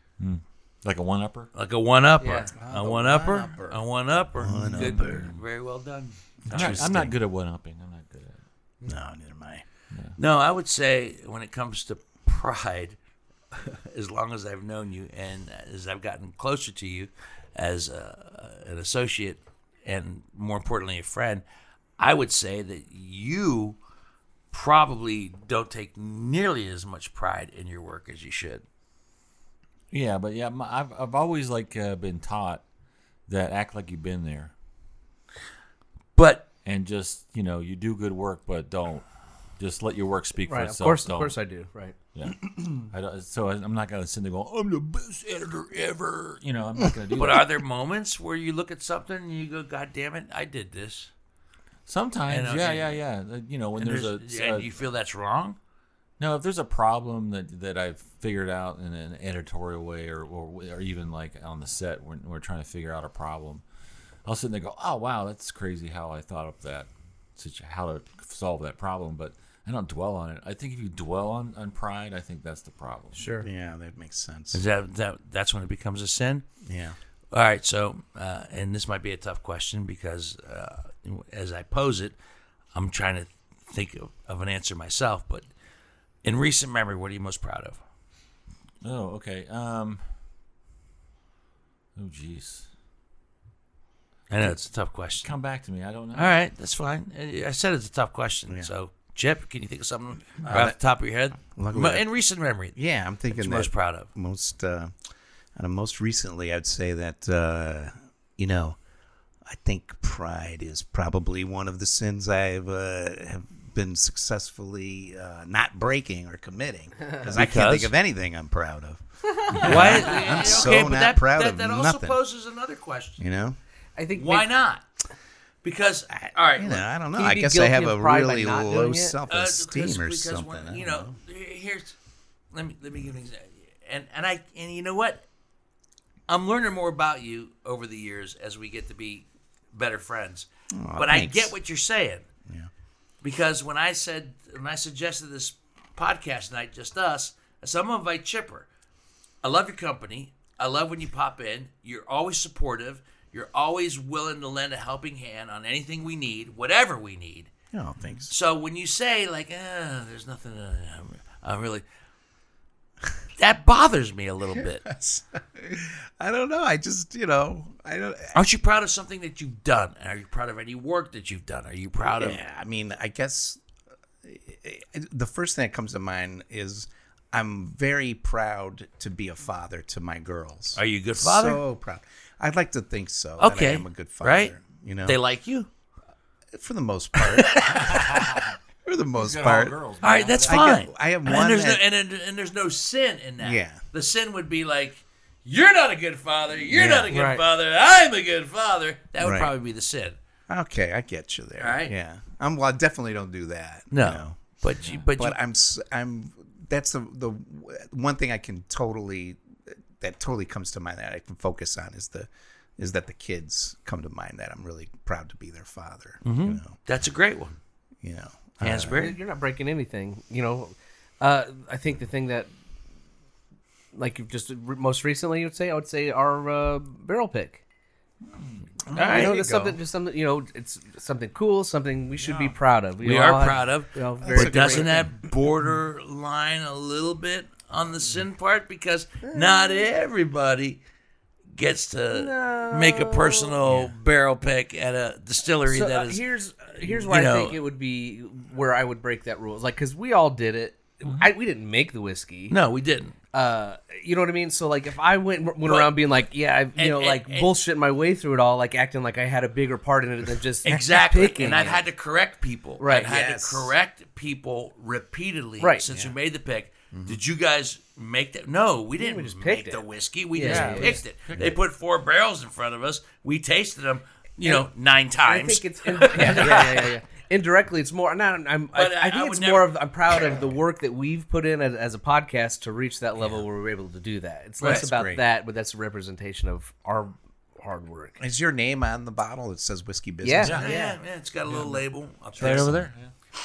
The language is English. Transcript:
Like a one upper. like a one upper, Yeah. a one upper, a one upper, Good. very well done. I'm not, I'm not good at one upping. I'm not good at. it. No, neither am I. No, I would say when it comes to pride, as long as I've known you and as I've gotten closer to you as a, an associate and more importantly a friend, I would say that you probably don't take nearly as much pride in your work as you should. Yeah, but yeah, my, I've I've always like uh, been taught that act like you've been there But and just you know you do good work, but don't just let your work speak for Right. Of itself. course, don't. of course, I do. Right. Yeah. I don't, so I- I'm not gonna sit there going, I'm the best editor ever. You know, I'm not gonna do but that. are there moments where you look at something and you go, "God damn it, I did this," Sometimes, and, uh, yeah, yeah, yeah. Uh, You know, when and, there's, there's- a, uh, and a- you feel that's wrong? no, if there's a problem that that I've figured out in an editorial way, or or, or even like on the set when we're trying to figure out a problem, I'll sit there and go, oh wow, that's crazy how I thought of that, situ- how to solve that problem, but. I don't dwell on it. I think if you dwell on, on pride, I think that's the problem. Sure. Yeah, that makes sense. Is that, that that's when it becomes a sin? Yeah. All right, so uh, and this might be a tough question because uh, as I pose it, I'm trying to think of, of an answer myself. But in recent memory, what are you most proud of? Oh, okay. Um. Oh, jeez. I know it's a tough question. Come back to me. I don't know. All right, that's fine. I I said it's a tough question. So, Chip, can you think of something right off the top of your head? Uh, Luckily Mo- I- in recent memory, yeah, Yeah, I'm thinking you're that most proud of. most uh, out of most recently, I'd say that uh, you know, I think pride is probably one of the sins I've uh, have been successfully uh, not breaking or committing because I can't think Because? of anything I'm proud of. Why? I'm so not proud that, of that also nothing. poses another question. You know, I think Why may- not? Because all right, you know, I don't know. Can you I be guess I guilty have of a pride by really not doing low it? Uh, self-esteem or because something. When, I you don't know, here's let me let me give an example. And and I and you know what? I'm learning more about you over the years as we get to be better friends. but I thanks. get what you're saying. Yeah. Because when I said when I suggested this podcast night, just us. So I'm gonna invite Chipper. I love your company. I love when you pop in. You're always supportive. You're always willing to lend a helping hand on anything we need, whatever we need. Oh, thanks. So when you say like, eh, "There's nothing," uh, I'm really that bothers me a little bit. I don't know. I just, you know, I don't. Aren't you proud of something that you've done? Are you proud of any work that you've done? Are you proud of? Yeah, I mean, I guess uh, the first thing that comes to mind is I'm very proud to be a father to my girls. Are you a good father? So proud. I'd like to think so. that okay, I am a good father. right? You know, they like you. for the most part. for the most part. girls. All right, that's I get- fine. I have and one There's that- no, and, and, and there's no sin in that. Yeah. The sin would be like, you're not a good father. You're Yeah. not a good Right. father. I'm a good father. That would Right. probably be the sin. Okay, I get you there. All right. Yeah. I'm. Well, I definitely don't do that. you No. know. But you, but, but you, I'm s- I'm that's the the one thing I can totally that totally comes to mind that I can focus on is the is that the kids come to mind that I'm really proud to be their father. You know, that's a great one. you know. Hansberry. You're not breaking anything, you know. Uh, I think the thing that, like you've just re- most recently, you'd say, I would say our uh, barrel pick. right, you know, Hmm. there you that's go. something, just something, you know, it's something cool, something we should be proud of. We are proud of. You know, very But doesn't that borderline a little bit on the sin part? Because not everybody gets to make a personal barrel pick at a distillery So, that uh, is. here's here's where you know- I think it would be where I would break that rule, like because we all did it. Mm-hmm. I, we didn't make the whiskey. no, we didn't. Uh, you know what I mean? So like, if I went went around being like, yeah, I, you and- know, and- like and- bullshit my way through it all, like acting like I had a bigger part in it than just Exactly. picking And I've it. had to correct people. Right. I've had Yes. to correct people repeatedly Right. Mm-hmm. since we made the pick. Did you guys make that? No, we didn't just make picked the it. whiskey. We Yeah, just we picked it. They put four barrels in front of us. We tasted them, you know, nine I times. think it's in, yeah, yeah, yeah, yeah, yeah. Indirectly, it's more. Not, I'm. I, But I- I think I it's would more never- of. I'm proud of the work that we've put in as, as a podcast to reach that level where we're able to do that. It's less That's about great. that, but that's a representation of our hard work. Is your name on the bottle? It says whiskey Yeah, business. yeah. yeah, yeah, it's got a little label up Right there. over there.